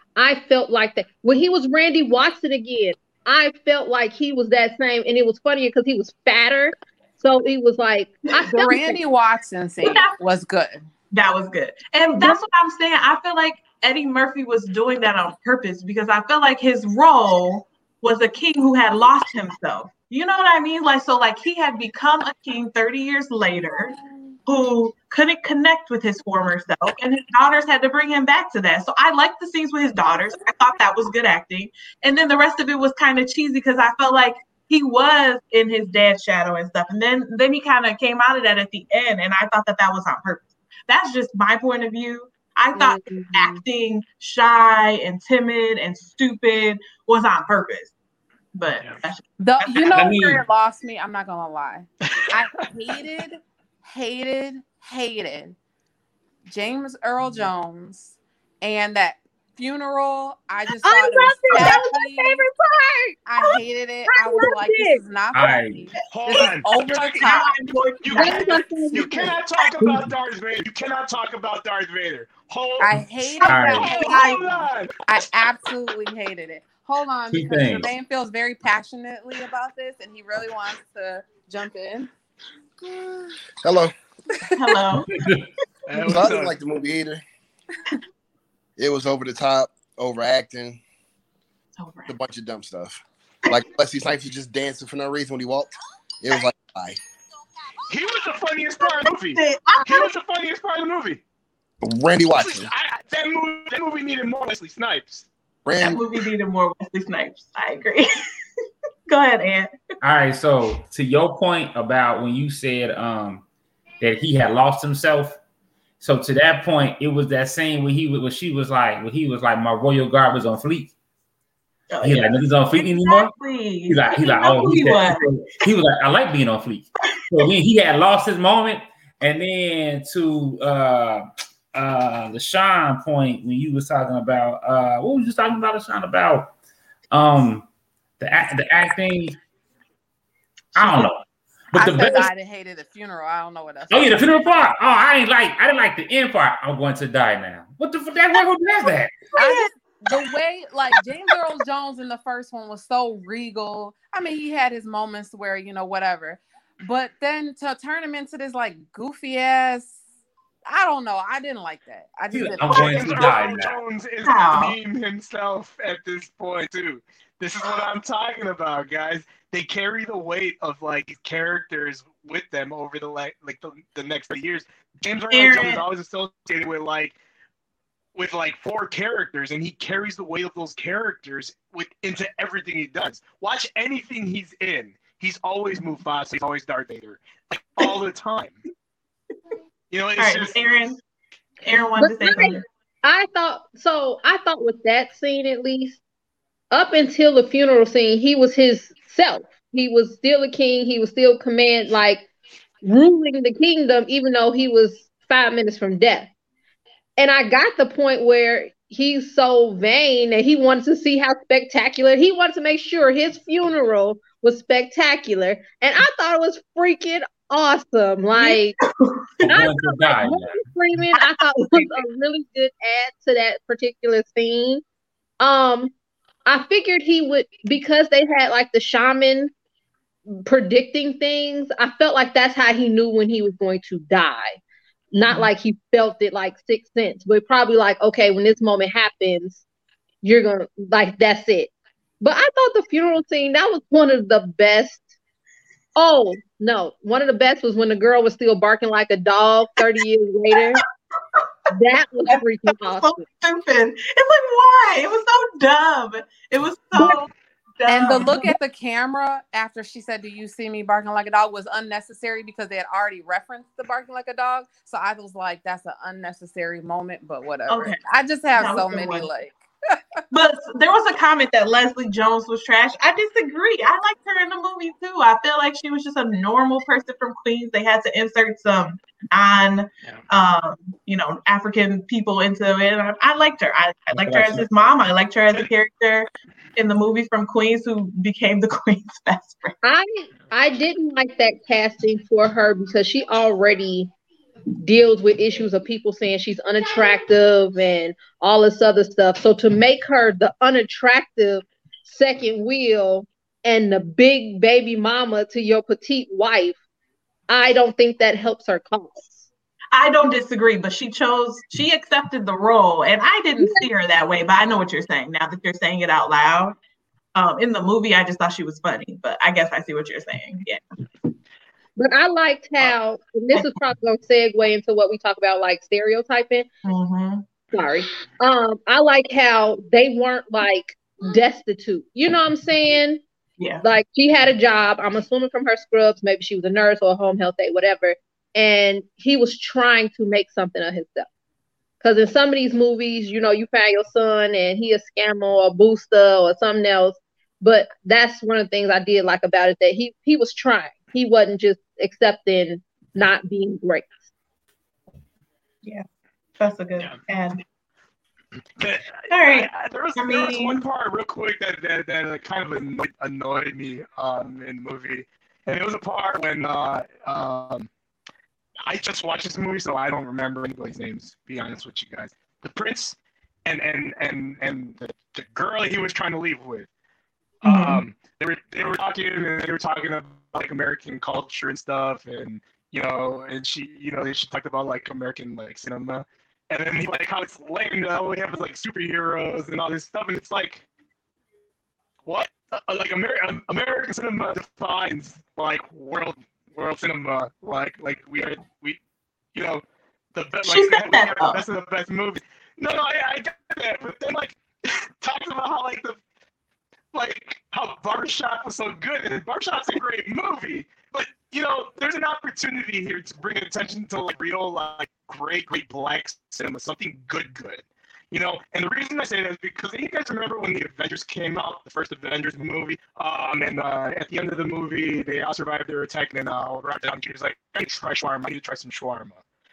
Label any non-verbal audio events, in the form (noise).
I felt like that. When he was Randy Watson again, I felt like he was that same, and it was funnier because he was fatter. So it was like I The felt Randy Watson scene was good. That was good. And that's what I'm saying. I feel like Eddie Murphy was doing that on purpose because I felt like his role was a king who had lost himself. You know what I mean? Like so like he had become a king 30 years later who couldn't connect with his former self, and his daughters had to bring him back to that. So I liked the scenes with his daughters. I thought that was good acting, and then the rest of it was kind of cheesy because I felt like he was in his dad's shadow and stuff, and then then he kind of came out of that at the end, and I thought that that was on purpose. That's just my point of view. I thought Mhm. acting shy and timid and stupid was on purpose. But Yeah. The, you know Let me- where it lost me? I'm not gonna lie. I hated, hated, hated James Earl mm-hmm. Jones and that funeral. I just I thought loved it was it. That was my favorite part. I hated it. I was like, it. this is not funny. Hold This is on. over the top. You, to That was my favorite you cannot talk about Darth Vader. You cannot talk about Darth Vader. Hold, I hated All that. right. hold on. I absolutely hated it. Hold on, Two because things. Jermaine feels very passionately about this, and he really wants to jump in. Hello. Hello. (laughs) So I didn't like the movie either. It was over the top, overacting, It's over. a bunch of dumb stuff. Like Wesley Snipes was just dancing for no reason when he walked. It was like, bye. He was the funniest part of the movie. I He was the funniest part of the movie. Randy Watson. I, that movie. That movie needed more Wesley Snipes. that Randy, movie needed more Wesley Snipes. I agree. (laughs) Go ahead, Ann. All right, so to your point about when you said um that he had lost himself. So to that point, it was that scene where he was when she was like when he was like my royal guard was on fleek. Oh, He like niggas on fleek anymore. Exactly. He's like, he's like, oh, he, he was. he was like, I like being on fleek. So then he had lost his moment, and then to uh uh the Sean point when you was talking about uh what was you talking about Sean about um the act the acting. I don't know, but I the best. I hated the funeral. I don't know what else. Oh yeah, the funeral part. Oh, I ain't like I didn't like the end part. I'm going to die now. What the fuck? That what who does that? I the way like James Earl Jones in the first one was so regal. I mean, he had his moments where you know whatever, but then to turn him into this like goofy ass, I don't know. I didn't like that. I just He's didn't. like, I'm going to Earl die now. Jones is How? a meme himself at this point too. This is what I'm talking about, guys. They carry the weight of like characters with them over the like like the, the next 30 years. James Earl Jones is always associated with like with like four characters, and he carries the weight of those characters with into everything he does. Watch anything he's in. He's always Mufasa. He's always Darth Vader, like all the time. You know, it's All right, just Aaron. Aaron wanted to say something. I thought so. I thought with that scene, at least up until the funeral scene, he was his self. He was still a king. He was still command, like ruling the kingdom, even though he was five minutes from death. And I got the point where he's so vain and he wanted to see how spectacular. He wanted to make sure his funeral was spectacular, and I thought it was freaking awesome. Like. (laughs) I die now. Freeman, I thought was a really good add to that particular scene. Um, I figured he would because they had like the shaman predicting things. I felt like that's how he knew when he was going to die. Not mm-hmm. like he felt it like sixth sense, but probably like, okay, when this moment happens, you're gonna like that's it. But I thought the funeral scene that was one of the best. Oh no, one of the best was when the girl was still barking like a dog 30 years later. (laughs) That was freaking so awesome. stupid. It's like why? It was so dumb. It was so dumb. And the look at the camera after she said, "Do you see me barking like a dog?" was unnecessary because they had already referenced the barking like a dog. So I was like, "That's an unnecessary moment," but whatever. Okay. I just have so many one. like. But there was a comment that Leslie Jones was trash. I disagree. I liked her in the movie too. I feel like she was just a normal person from Queens. They had to insert some non, um, you know, African people into it. And I, I liked her. I, I liked her as his mom. I liked her as a character in the movie from Queens who became the (laughs) Queen's best friend. I I didn't like that casting for her because she already deals with issues of people saying she's unattractive and all this other stuff. So to make her the unattractive second wheel and the big baby mama to your petite wife, I don't think that helps her cause. I don't disagree, but she chose, she accepted the role, and I didn't see her that way. But I know what you're saying now that you're saying it out loud. Um, in the movie, I just thought she was funny, but I guess I see what you're saying. Yeah. But I liked how, and this is probably going to segue into what we talk about, like stereotyping. Mhm. Sorry. Um, I like how they weren't like destitute. You know what I'm saying? Yeah. Like she had a job. I'm assuming from her scrubs, maybe she was a nurse or a home health aide, whatever. And he was trying to make something of himself. Because in some of these movies, you know, you find your son and he a scammer or a booster or something else. But that's one of the things I did like about it that he he was trying. He wasn't just accepting not being great. Yeah, that's a good Yeah. ad. But, All right. I- I- there was I there was one part real quick that that, that uh, kind of annoyed, annoyed me um in the movie, and it was a part when uh um I just watched this movie, so I don't remember anybody's names. Be honest with you guys, the prince and and and and the, the girl he was trying to leave with. Mhm. Um, they were they were talking and they were talking about like American culture and stuff, and you know, and she you know she talked about like American like cinema, and then he like how it's lame that all we have is like superheroes and all this stuff, and it's like, what? Uh, like American American cinema defines like world world cinema, like like we are we, you know, the best. She like, said that, the best of the best movies. No, no, I, I get that, but then like (laughs) talking about how like the like how Barbershop was so good, and Barbershop's a great movie, but you know, there's an opportunity here to bring attention to like real, like great, great black cinema, something good, good. You know, and the reason I say that is because you guys remember when the Avengers came out, the first Avengers movie, um, and uh, at the end of the movie, they all survived their attack, and uh, Robert Downey Jr. was like, "I need to try shawarma. I need to try some shawarma."